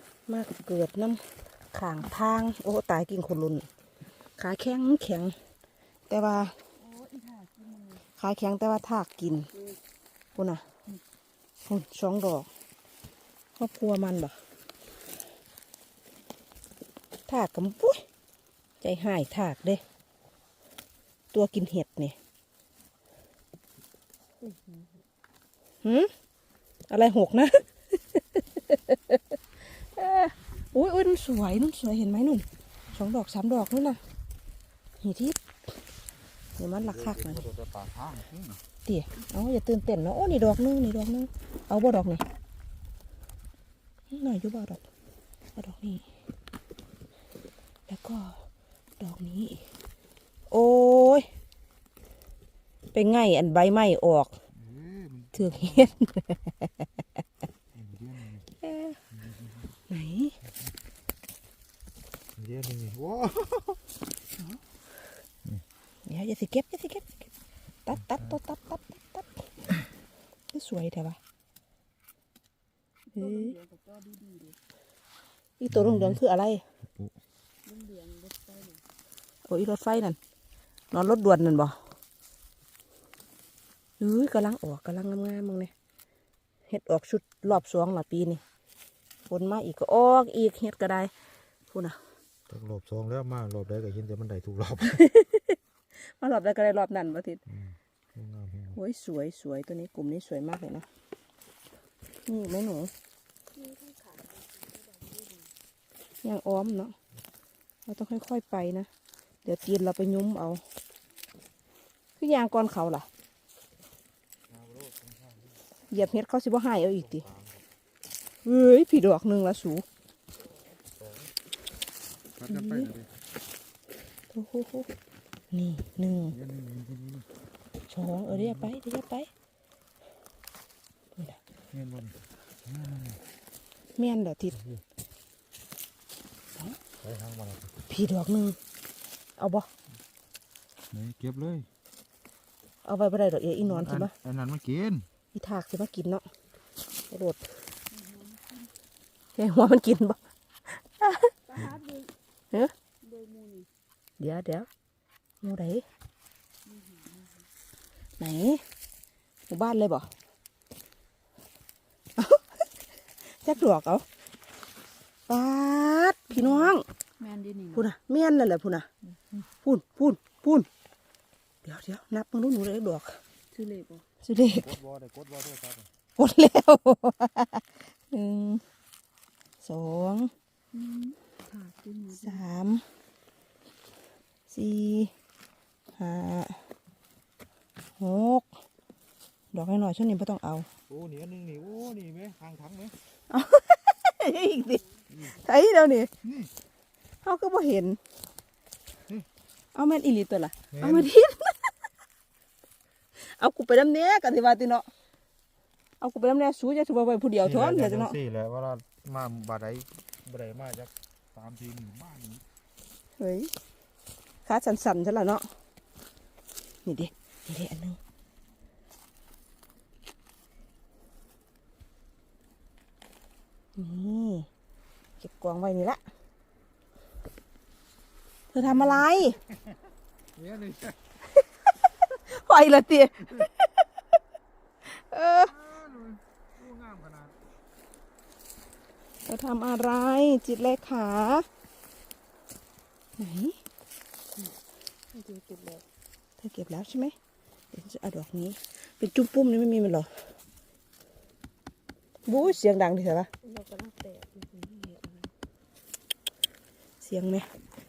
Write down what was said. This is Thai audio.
มากเกิดน้ำขางทาง โอ้ ตายกินคนรุนขาแข็งแข็ง แต่ว่าขาแข็งแต่ว่าทากกินปุ่นอะพุ่นสองดอกครอบครัวมันบ่ทากกับปุ้ยใจหายทากเด้ ตัวกินเห็ดเนี่ยหืมอะไรหกนะ อ้ออุ้ยอุ้ยนุ่นสวยนุ่นสวยเห็นไหมนุ่นสองดอกสามดอกนู่นน่ะหีทิพย์เดี๋ยวมันหลักคักนะจะปากทางอืมเตี๋ยเอาอย่าตื่นเต้นเนาะโอ้นี่ดอกนึงนี่ดอกนึงเอาบ่ดอกนี่หน่อยอยู่บ่ดอกเอาดอกนี้ แล้วก็ดอกนี้ โอ้ยเป็นไงอันใบไม้ออกเอ้ยมันเถือกเฮ็ด เดี๋ยวนี่ไหนเดี๋ยวนี่โอ้เดี๋ยวอย่าสิเก็บอย่าสิเก็บอย่าสิเก็บตัดตัดตัดตัดตัดตัดตัดนี่สวยแท้ปะเฮ้ยอีตัวเหลืองๆคืออะไรโอ้ยรถไฟนั่นนอนรถด่วนนั่นบ่เฮ้ยกำลังออกกำลังงามๆมึงเนี่ยเห็ดออกชุดรอบสองละปีนี่ฝนมาอีกก็ออกอีกเห็ดก็ได้พูดนะ ตักรอบสองแล้วมารอบใดก็เห็นแต่มันได้ถูกรอบ มารอบได้ก็ได้รอบนั้นบ่ทิดอืมงามๆโอ้ยสวยสวยตัวนี้กลุ่มนี้สวยมากเลยนะนี่ไหมหนูยังอ้อมเนาะเราต้องค่อยๆไปนะ เดี๋ยวตีนเราไปยุ้มเอา คือยางก้อนเขาล่ะเหยียบเฮ็ดเขาสิบ่หายเอาอีกติเฮ้ยผีดอกหนึ่งละสู พัดกันไปเลยโอ้โหนี่หนึ่งสองเออเดี๋ยวไปเดี๋ยวไปเงี้ยบนแม่นเดี๋ยวทิศผีดอกหนึ่งเอาบ่นี่เก็บเลย เอาไปบ่ได้ดอกเออีนอนใช่ปะอันนั้นมันกินอีถากใช่ปะกินเนาะโดดแกหัวมันกินบ่ เฮ้ยเดี๋ยวเดี๋ยวหมูไหนไหนหมู่บ้านเลยบ่เอ้าแจ็คดอกเอาปาดพี่น้องแม่นดีนี่พูดนะเมียนนั่นแหละพูดนะพูนพูนพูนเดี๋ยวเดี๋ยวนับมึงดูหนูเลยดอกชื่อเลขบ่สิเลขกดบอได้กดบอด้วยครับหมดแล้วหนึ่งสองค่ะที่หนู สามสี่ห้าหกดอกน้อยๆช่วงนี้ไม่ต้องเอาโอ้นี่อันหนึงนี่โอ้นี่ไหมทางถังไหมอีกดิไอ้เดี๋ยวนี้เขาก็บ่เห็น เอาแม่นอีหลีตัวละเอามาทิเอากูไปดำเนี้ยกันสิว่าติเนาะเอากูไปดำเนี้ยสู้จะถือว่าไปผู้เดียวท้อนเถอะจ้ะเนาะสี่แหละว่าเรามาบาดใดบาดใดมาจาก สามทีหมู่บ้านนี่เฮ้ยขาสั่นๆซะละเนาะนี่ดินี่ดิอันหนึงนี่เก็บกวางไว้นี่ละเธอทำอะไร เนี่ยนี่ไปละเตียเออ โอ้งามขนาด เธอทำอะไรจิตเลขาไหนเก็บเก็บแล้วเธอเก็บแล้วใช่ไหมเดี๋ยวจะเอาดอกนี้ เป็นจุ้มปุ้มนี่ไม่มีมันหรอบู๊เสียงดังดิเหรอเรากำลังแตะอยู่ะเสียงไหม